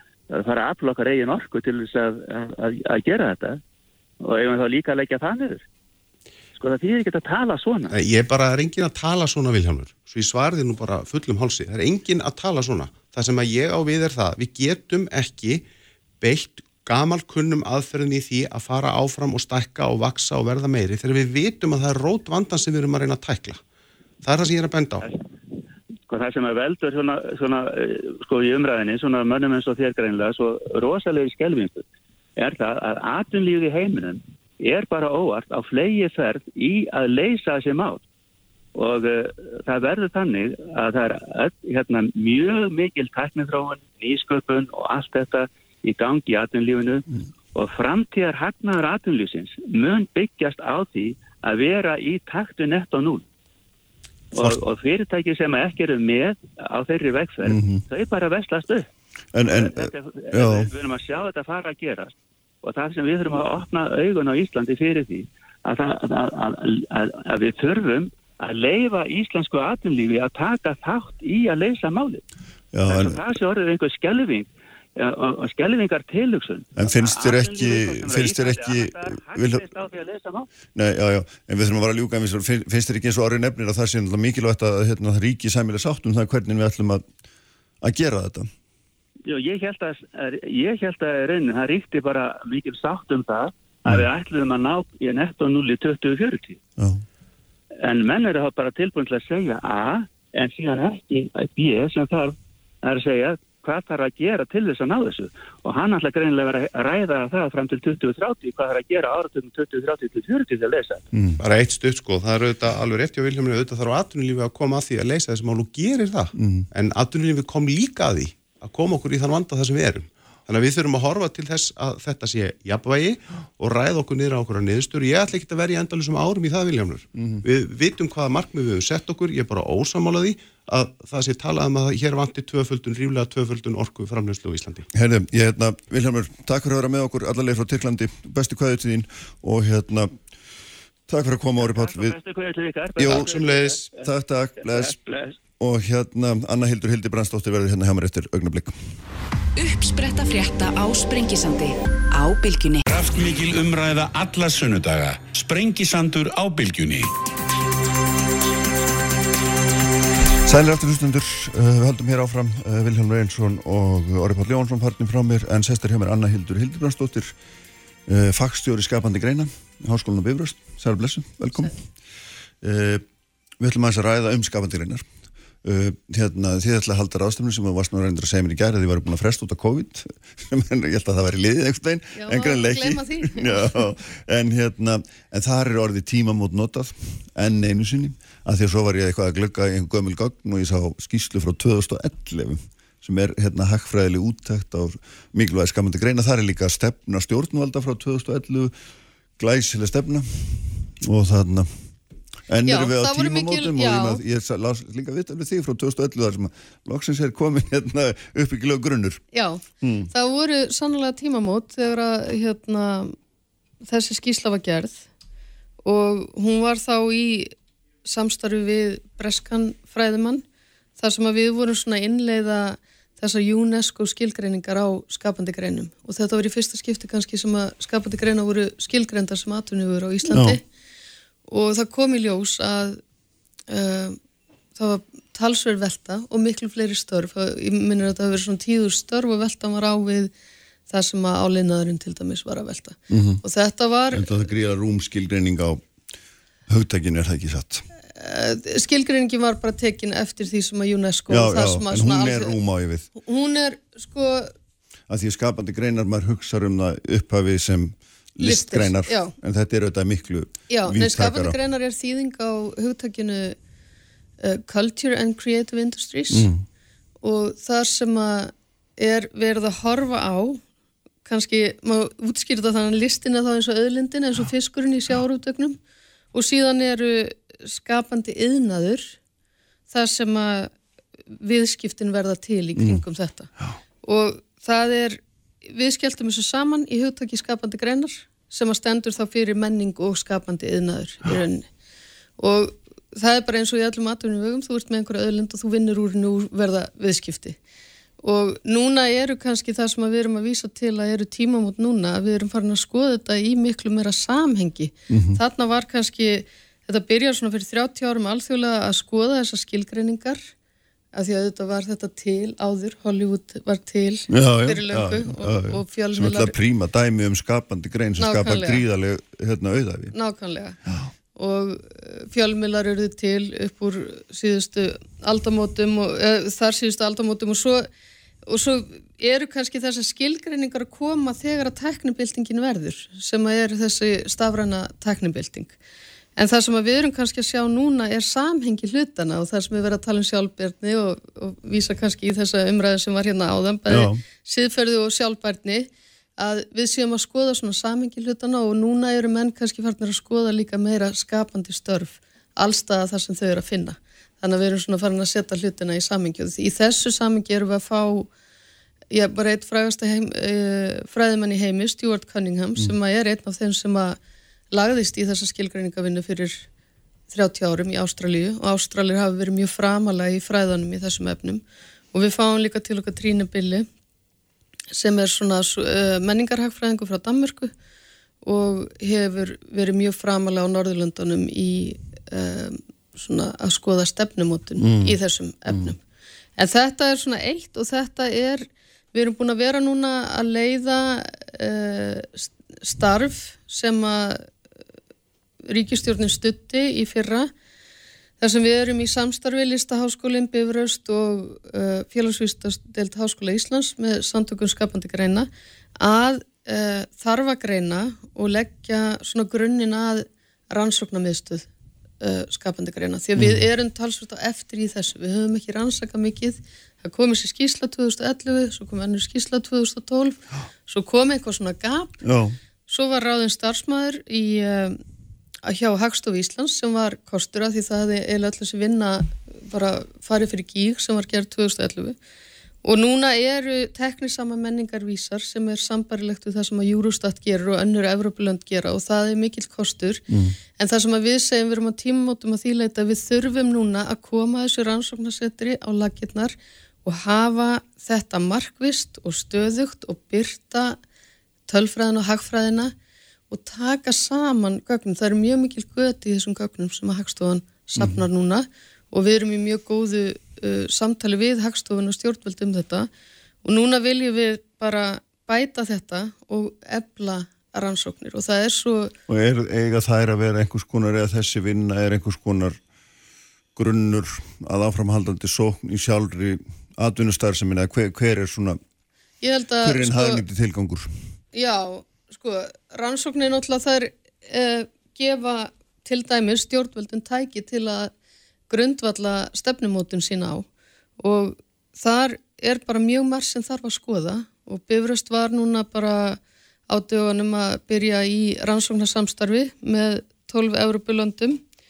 fara að afla okkar eigin orku til þess að, að, að gera þetta. Og eigum þá líka að leggja það niður sko það þýðir ekki að tala svona Nei, Ég bara, það er engin að tala svona Vilhjálmur, svo ég svarði nú bara fullum hálsi, það er engin að tala svona. Það sem að ég á við er það, við getum ekki beitt gamalkunnum aðferðin í því að fara áfram og stækka og vaksa og verða meiri þegar við vitum að það er rót vandan sem við erum að reyna að tækla. Það er það sem ég er að benda á. sko það sem er veldur svona, svona eh, sko í umræðinni, svona mönnum eins og þér greinlega, svo rosalegi skelvingu er það að atvinnlífið í heiminum er bara óvart á flegi ferð í að leysa þessi mál. Og uh, það verður þannig að það er öll, hérna, mjög mikil tæknithróun, nýsköpun og allt þetta í gangi í atvinnlífinu og framtíðar hagnaður atvinnlífsins mun byggjast á því að vera í taktu nett og núl og, og fyrirtæki sem ekki eru með á þeirri vegferð, þau bara vestlast upp. en, en, Þetta, við við erum að sjá þetta fara að gerast og það sem við þurfum að opna augun á Íslandi fyrir því að, það, að, að, að, að við þurfum að leifa íslensku atvinnlífi að taka þátt í að leysa málið. já, En, en, það sé orðið einhver skelving eh, og, og skelvingar tilhugsun. En finnst þér ekki- sem finnst þér er ekki- mál. Nei, já, já, en við þurfum að vara að ljúka finnst þér ekki eins og orðið nefnir að það sé mikilvægt að hérna, það ríki sæmilega sátt um það hvernig við ætlum að, að gera þetta. Jú, ég held að, að- ég held að í rauninni, það ríkti bara mikil sátt um það að við ætlum að ná í netto 0 í 2040. Já, En menn eru þá bara tilbúin til að segja A, en síðan ekki B sem þarf að segja hvað þarf að gera til þess að ná þessu. Og hann ætla greinilega að vera að ræða það fram til 2030, hvað þarf að gera áratöfum 2030 til 40 til að lesa. Bara eitt stutt sko, það er auðvitað alveg rétt hjá Vilhjálmur, auðvitað þarf atvinnulífi að koma að því að leysa þessi mál og gerir það. En atvinnulífi kom líka að því að koma okkur í þann vanda þar sem við erum. Þannig að við þurfum að horfa til þess að þetta sé jafnvægi og ræða okkur niður á okkur að niðurstöru. Ég ætla ekki að vera í endalusum árum í það Vilhjálmur. Við vitum hvaða markmið við höfum sett okkur, ég er bara ósamálaði að það sé talað um að hér vanti tvöföldun, ríflega tvöföldun orku framlöslu á Íslandi. herðu, ég hérna, Vilhelmur, takk fyrir að vera með okkur allarleið frá Tyrklandi, bestu kvæðu til þín og hérna, takk fyrir að koma Óri Páll við. Jó, sömuleiðis. takk, takk, bless Bless. Og hérna, Anna Hildur Hildi Brandsdóttir verður hérna hjá mér eftir augnablik. Uppspretta frétta á Sprengisandi á Bylgjunni. Kraftmikil umræða alla sunnudaga. Sprengisandur á bylgjunni. Sælir aftur hlustundur, uh, við höldum hér áfram uh, Vilhelm Reynsson og Orri Páll Jónsson farnum frá mér en sestir hjá mér Anna Hildur Hildi Brandsdóttir uh, fagstjóri skapandi greina Háskólan og Bifröst, Særa Blessu, velkom uh, Við ætlum aðeins að ræða um skapandi greinar uh, hérna, þið ætla að halda ráðstöfnu sem að varst nú reyndur að segja mér í gæri að þið varu búin að fresta út á COVID en ég held að það væri liðið einhvern veginn en. Já, en hérna, en það er orðið tímamót notað enn einu sinni að því að svo var ég eitthvað að glögga í einhver gömul gögn og ég sá skýslu frá 2011 sem er hérna hagfræðileg úttækt á mikilvægi skamandi greina. Það er líka stefna stjórnvalda frá 2011 glæsileg stefna og þarna en Já, erum við á voru mikil- tímamótum já. og ég, ég las líka vitt alveg því frá 2011 þar sem að loksins er komin hérna uppbyggilega grunnur. Já, það voru sannlega tímamót þegar að hérna, þessi skýsla var gerð og hún var þá í samstarfi við Breskan fræðimann þar sem að við vorum svona innleiða þessar UNESCO skilgreiningar á skapandi greinum. Og þetta var í fyrsta skipti kannski sem að skapandi greina voru skilgreinda sem atvinnufur á Íslandi og það kom í ljós að uh, það var talsverð velta og miklu fleiri störf. Ég minnir að það hafi verið svona tíður störf og velta var á við það sem að álinnaðurinn til dæmis var að velta. Mhm. og þetta var en það gríða rúmskilgreining á hugtækinu er það ekki satt? Uh, skilgreiningin var bara tekin eftir því sem að UNESCO já, já, sem að en hún er alþjóð- rúm á ég við. Hún er sko að því skapandi greinar maður hugsa um það upphafi sem listgreinar. Já. en þetta er auðvitað miklu Já, nei, skapandi greinar er þýðing á hugtakinu uh, Culture and Creative Industries. Mm. og það sem að er verið að horfa á kannski, maður útskýra það þannig að listin er þá eins og öðlindin eins og fiskurinn í sjárútögnum og síðan eru skapandi yðnaður það sem að viðskiptin verða til í kringum þetta. Og það er við skelltum þessu saman í hugtaki skapandi greinar sem að stendur þá fyrir menning og skapandi yðnaður í rauninni. Og það er bara eins og í öllum atvinnum vögum, þú ert með einhverja öðlind og þú vinnur úr úr verða viðskipti. Og núna eru kannski það sem við erum að vísa til að eru tímamót núna að við erum farin að skoða þetta í miklu meira samhengi. Þarna var kannski, þetta byrjar svona fyrir 30 árum alþjóðlega að skoða þessar skilgreiningar af því að þetta var þetta til áður, Hollywood var til Já, fyrir löngu já, og, já, já. og sem fjölmiðlar alltaf príma dæmi um skapandi grein sem skapar gríðarlega hérna auðafi Nákvæmlega. Og eh, fjölmiðlar eru til upp úr síðustu aldamótum og e, þar síðustu aldamótum og svo, og svo eru kannski þessar skilgreiningar að koma þegar að teknibildingin verður sem að er þessi stafræna teknibilding. En það sem við erum kannski að sjá núna er samhengi hlutana og það sem við verðum að tala um sjálfbærni og, og vísa kannski í þessa umræðu sem var hérna áðan, bæði síðferði og sjálfbærni að við séum að skoða svona samingi hlutana og núna eru menn kannski farnir að skoða líka meira skapandi störf allstaða þar sem þau eru að finna. Þannig að við erum svona farin að setja hlutina í samingi og í þessu samingi erum við að fá já, bara eitt uh, fræðimann í heimi, Stuart Cunningham, sem að er einn af þeim sem að lagðist í þessa skilgreiningavinnu fyrir 30 árum í Ástralíu og Ástralir hafi verið mjög framalega í fræðanum í þessum efnum og við fáum líka til okkar Trínu Billi sem er svona uh, menningarhagfræðingu frá Danmörku og hefur verið mjög framalega á Norðurlöndunum í um, svona að skoða stefnumótun Mm. í þessum efnum. En þetta er svona eitt og þetta er, við erum búin að vera núna að leiða uh, starf sem að ríkistjórnin stutti í fyrra. Þar sem við erum í samstarfi listaháskólinn, Bifröst og uh, félagsvísdelt Háskóla Íslands með samtökum skapandi greina að uh, þarfa greina og leggja svona grunninn að rannsóknarmiðstöð uh, skapandi greina. Því að við erum talsvöld á eftir í þessu. Við höfum ekki rannsaka mikið. Það komið sér skísla 2011 svo kom ennur skísla 2012 svo kom eitthvað svona gap. Já, Svo var ráðin starfsmæður í, uh, hjá Hagstof Íslands sem var kostur að því það hefði eiginlega öll þessi vinna bara farið fyrir gíg sem var gerð 2011 og núna eru teknisama menningarvísar sem er sambarilegt við það sem að Eurostat gerur og önnur Evropalönd gera og það er mikill kostur. En það sem að við segjum við erum á tímamótum að því leita að við þurfum núna að koma þessu rannsóknarsetri á lakirnar og hafa þetta markvist og stöðugt og byrta tölfræðina og hagfræðina og taka saman gögnum. Það eru mjög mikil göti í þessum gögnum sem að hagstofan sapnar núna og við erum í mjög góðu uh, samtali við hagstofun og stjórnvöld um þetta og núna viljum við bara bæta þetta og ebla rannsóknir og það er svo og er, eiga þær að vera einhvers konar eða þessi vinna er einhvers konar grunnur að áframhaldandi sókn í sjálfri atvinnustar sem minna, hver, hver er svona Ég held að, hver er einn sko, hagnýtti tilgangur? Já, sko, rannsóknir náttúrulega þær uh, gefa til dæmis stjórnvöldun tæki til að grundvalla stefnumótun sína á. Og þar er bara mjög marg sem þarf að skoða. Og Bifröst var núna bara á dögunum að byrja í rannsóknarsamstarfi með 12 eurubulöndum